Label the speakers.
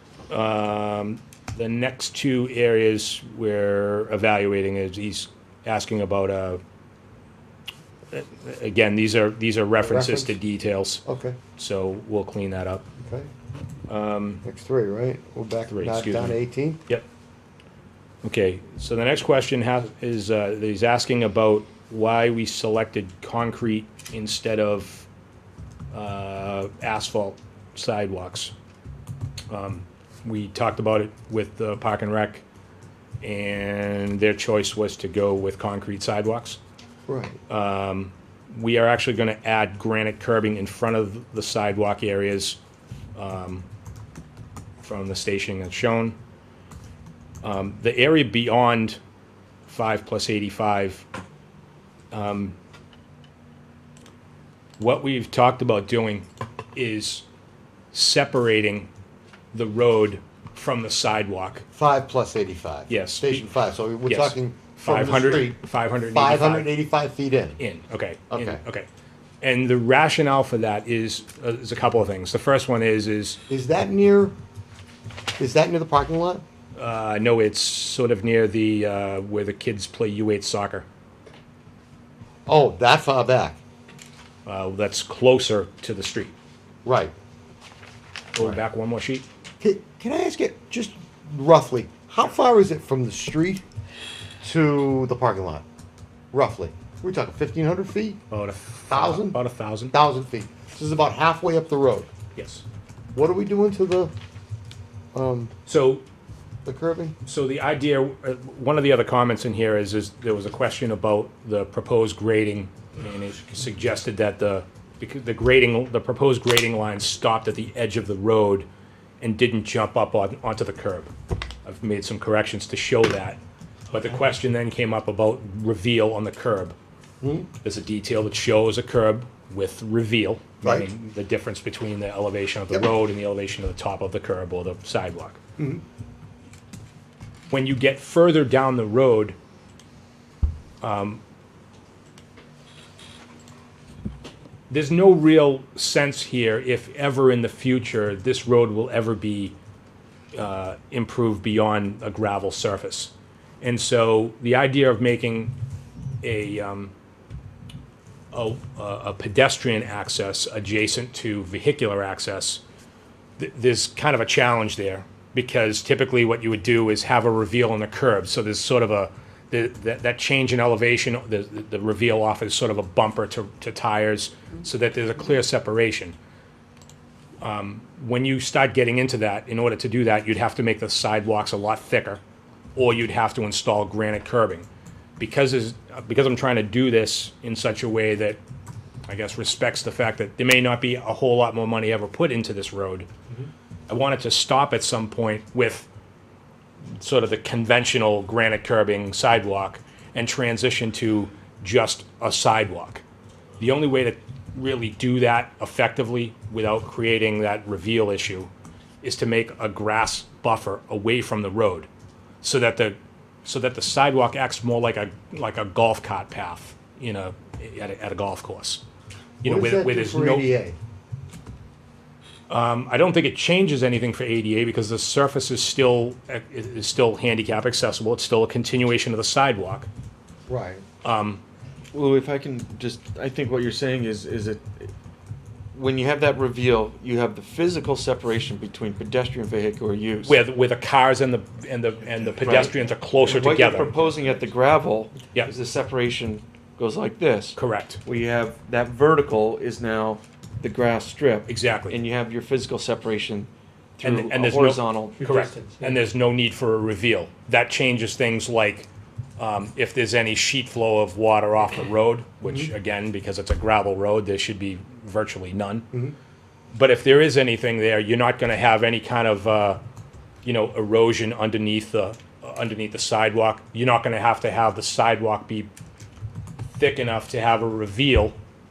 Speaker 1: Right. Um, The next two areas we're evaluating is, he's asking about, uh, a- again, these are, these are references to
Speaker 2: Reference?
Speaker 1: details,
Speaker 2: Okay,
Speaker 1: so we'll clean that up.
Speaker 2: okay. Um. Next three, right? We're back,
Speaker 1: Three,
Speaker 2: knock
Speaker 1: excuse
Speaker 2: down
Speaker 1: me.
Speaker 2: to eighteen?
Speaker 1: Yep. Okay, so the next question has, is, uh, he's asking about why we selected concrete instead of, uh, asphalt sidewalks. Um, We talked about it with the Park and Rec, and their choice was to go with concrete sidewalks.
Speaker 2: Right.
Speaker 1: Uh, We are actually gonna add granite curbing in front of the sidewalk areas, um, from the station that's shown. Um, the area beyond five plus eighty-five, um, what we've talked about doing is separating the road from the sidewalk.
Speaker 2: Five plus eighty-five.
Speaker 1: Yes.
Speaker 2: Station five, so we're
Speaker 1: Yes.
Speaker 2: talking from
Speaker 1: 500
Speaker 2: the street,
Speaker 1: 585.
Speaker 2: five hundred and eighty-five feet in.
Speaker 1: In, okay. in,
Speaker 2: Okay.
Speaker 1: okay. And the rationale for that is, uh, is a couple of things. The first one is, is,
Speaker 2: Is that near, is that near the parking lot?
Speaker 1: uh, no, it's sort of near the, uh, where the kids play U8 soccer.
Speaker 2: Oh, that far back,
Speaker 1: Uh, that's closer to the street.
Speaker 2: right.
Speaker 1: Go back one more sheet.
Speaker 2: Can, can I ask it, just roughly, how far is it from the street to the parking lot? Roughly, we're talking fifteen hundred feet,
Speaker 1: About a
Speaker 2: Thousand?
Speaker 1: About a thousand.
Speaker 2: thousand feet. This is about halfway up the road.
Speaker 1: Yes.
Speaker 2: What are we doing to the, um,
Speaker 1: So,
Speaker 2: the curving?
Speaker 1: so the idea, uh, one of the other comments in here is, is there was a question about the proposed grading, and it suggested that the, because the grading, the proposed grading line stopped at the edge of the road and didn't jump up on, onto the curb. I've made some corrections to show that, but the question then came up about reveal on the curb.
Speaker 2: Hmm?
Speaker 1: There's a detail that shows a curb with reveal,
Speaker 2: Right.
Speaker 1: meaning the difference between the elevation of the
Speaker 2: Yep.
Speaker 1: road and the elevation of the top of the curb or the sidewalk. When you get further down the road, um, there's no real sense here if ever in the future this road will ever be uh, improved beyond a gravel surface. And so the idea of making a, um, a, a pedestrian access adjacent to vehicular access, th- there's kind of a challenge there because typically what you would do is have a reveal on the curb. So there's sort of a the, that, that change in elevation, the, the reveal off is sort of a bumper to, to tires so that there's a clear separation. Um, when you start getting into that, in order to do that, you'd have to make the sidewalks a lot thicker or you'd have to install granite curbing. Because, is, because I'm trying to do this in such a way that I guess respects the fact that there may not be a whole lot more money ever put into this road. I wanted to stop at some point with sort of the conventional granite curbing sidewalk and transition to just a sidewalk. The only way to really do that effectively without creating that reveal issue is to make a grass buffer away from the road so that the so that the sidewalk acts more like a like a golf cart path in a at a, at a golf course. You know,
Speaker 2: What does
Speaker 1: where,
Speaker 2: that
Speaker 1: where
Speaker 2: do
Speaker 1: there's
Speaker 2: for
Speaker 1: no
Speaker 2: ADA?
Speaker 1: I don't think it changes anything for ADA because the surface is still, is still handicap accessible. It's still a continuation of the sidewalk.
Speaker 2: Right,
Speaker 3: Lou, if I can just, I think what you're saying is, is it, when you have that reveal, you have the physical separation between pedestrian vehicular use.
Speaker 1: Where, the- where the cars and the, and the, and the pedestrians are closer
Speaker 3: And what you're
Speaker 1: together.
Speaker 3: proposing at the gravel
Speaker 1: Yeah.
Speaker 3: is the separation goes like this.
Speaker 1: Correct.
Speaker 3: Where you have that vertical is now the grass strip.
Speaker 1: Exactly.
Speaker 3: And you have your physical separation
Speaker 1: And-
Speaker 3: through
Speaker 1: and
Speaker 3: a
Speaker 1: there's no-
Speaker 3: horizontal.
Speaker 1: Correct. And there's no need for a reveal. That changes things like, um, if there's any sheet flow of water off the road, which again, because it's a gravel road, there should be virtually none. But if there is anything there, you're not gonna have any kind of, uh, you know, erosion underneath the, uh, underneath the sidewalk. You're not gonna have to have the sidewalk be thick enough to have a reveal